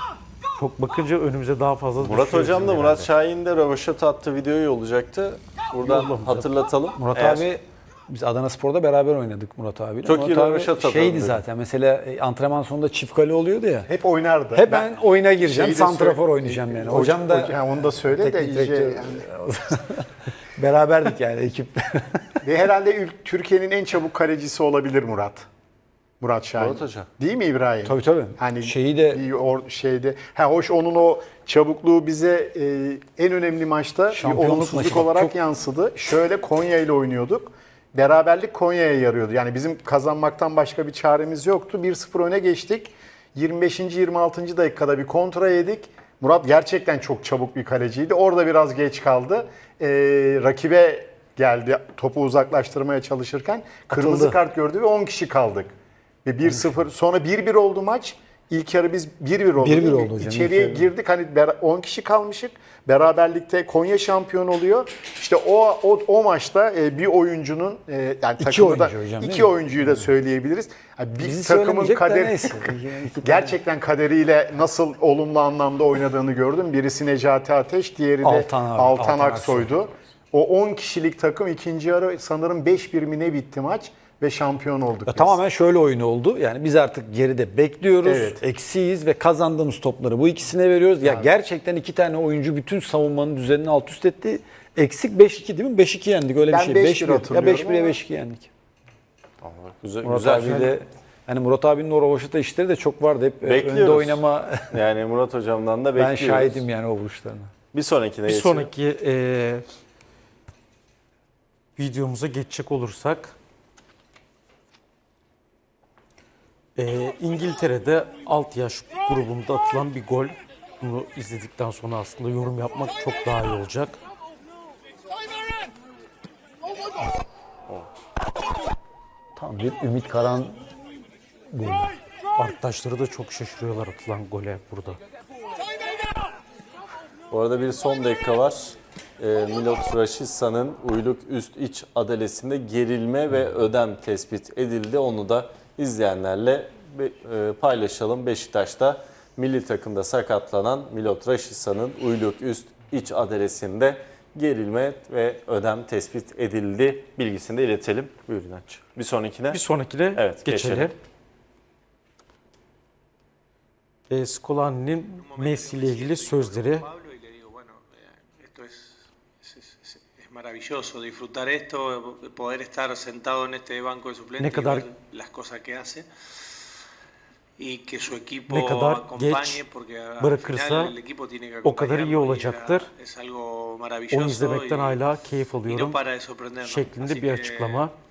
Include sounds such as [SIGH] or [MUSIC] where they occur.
Çok bakınca önümüze daha fazla Murat Hocam da Murat. Şahin de rövaşata attığı videoyu yollayacaktı. Buradan Yollamayacak. hatırlatalım. Murat Eğer- abi biz Adana Spor'da beraber oynadık Murat abiyle. Çok Murat iyi abi röveşata atardı Şeydi dedi. zaten mesela e, antrenman sonunda çift kale oluyordu ya. Hep oynardı. Hep ben oyuna gireceğim, santrafor söyle- oynayacağım yani. Hoca- Hocam da hoca- onu da söyle de iyice yani. [LAUGHS] beraberdik yani ekip. [LAUGHS] Ve herhalde Türkiye'nin en çabuk kalecisi olabilir Murat. Murat Şahin. Murat Hoca. Değil mi İbrahim? Tabii, tabii. Hani Şeyi de- bir or- şeyde ha hoş onun o çabukluğu bize e, en önemli maçta bir olumsuzluk maçı olarak çok- yansıdı. Şöyle Konya ile oynuyorduk. Beraberlik Konya'ya yarıyordu. Yani bizim kazanmaktan başka bir çaremiz yoktu. 1-0 öne geçtik. 25. 26. dakikada bir kontra yedik. Murat gerçekten çok çabuk bir kaleciydi. Orada biraz geç kaldı. Ee, rakibe geldi topu uzaklaştırmaya çalışırken. Kırmızı Atıldı. kart gördü ve 10 kişi kaldık. Ve 1-0 sonra 1-1 oldu maç. İlk yarı biz 1-1 oldu. 1-1 değil mi? oldu hocam, İçeriye ilk yarı. girdik hani bera- 10 kişi kalmışık. Beraberlikte Konya şampiyon oluyor. İşte o o, o maçta e, bir oyuncunun e, yani İki takımı da oyuncu hocam, değil iki mi? oyuncuyu da söyleyebiliriz. Yani bir Bizi takımın söylemeyecek de kaderi neyse. İki tane. [LAUGHS] gerçekten kaderiyle nasıl olumlu anlamda oynadığını gördüm. Birisi Necati Ateş, diğeri de Altan abi, Altan, Altan Aksoy'du. O 10 kişilik takım ikinci yarı sanırım 5-1 mi ne bitti maç ve şampiyon olduk. Ya biz. tamamen şöyle oyun oldu. Yani biz artık geride bekliyoruz. Evet. Eksiyiz ve kazandığımız topları bu ikisine veriyoruz. Ya gerçekten iki tane oyuncu bütün savunmanın düzenini alt üst etti. Eksik 5-2 değil mi? 5-2 yendik öyle Ben bir şey. 5-1 5-1 ya hatırlıyorum 5-1'e ama- 5-2 yendik. Güzel, Murat güzel. abi de hani Murat abinin o rovaşata işleri de çok vardı. Hep e, Bekliyoruz. önde oynama [LAUGHS] Yani Murat Hocam'dan da ben bekliyoruz. şahidim yani o vuruşlarına. Bir sonrakine Bir geçelim. sonraki e, videomuza geçecek olursak e, İngiltere'de alt yaş grubunda atılan bir gol. Bunu izledikten sonra aslında yorum yapmak çok daha iyi olacak. Tam bir Ümit Karan golü. Arkadaşları da çok şaşırıyorlar atılan gole burada. Bu arada bir son dakika var. Ee, Milot Raşitsa'nın uyluk üst iç adalesinde gerilme ve ödem tespit edildi. Onu da izleyenlerle e, paylaşalım. Beşiktaş'ta milli takımda sakatlanan Milot Raşitsa'nın uyluk üst iç adalesinde gerilme ve ödem tespit edildi bilgisini de iletelim. Buyurun aç. Bir sonrakine. Bir sonrakine Evet, geçelim. geçelim. E, Scolani'nin Messi ile ilgili sözleri Pablo y le digo, bueno, eh, esto es, es, es- es maravilloso disfrutar esto, poder estar sentado en este banco de suplentes Ne y kadar- ver las cosas que hace. y que su equipo Ne kadar geç porque bırakırsa final el equipo tiene que o kadar iyi olacaktır. era- es algo Onu izlemekten hala keyif no alıyorum şeklinde bir açıklama.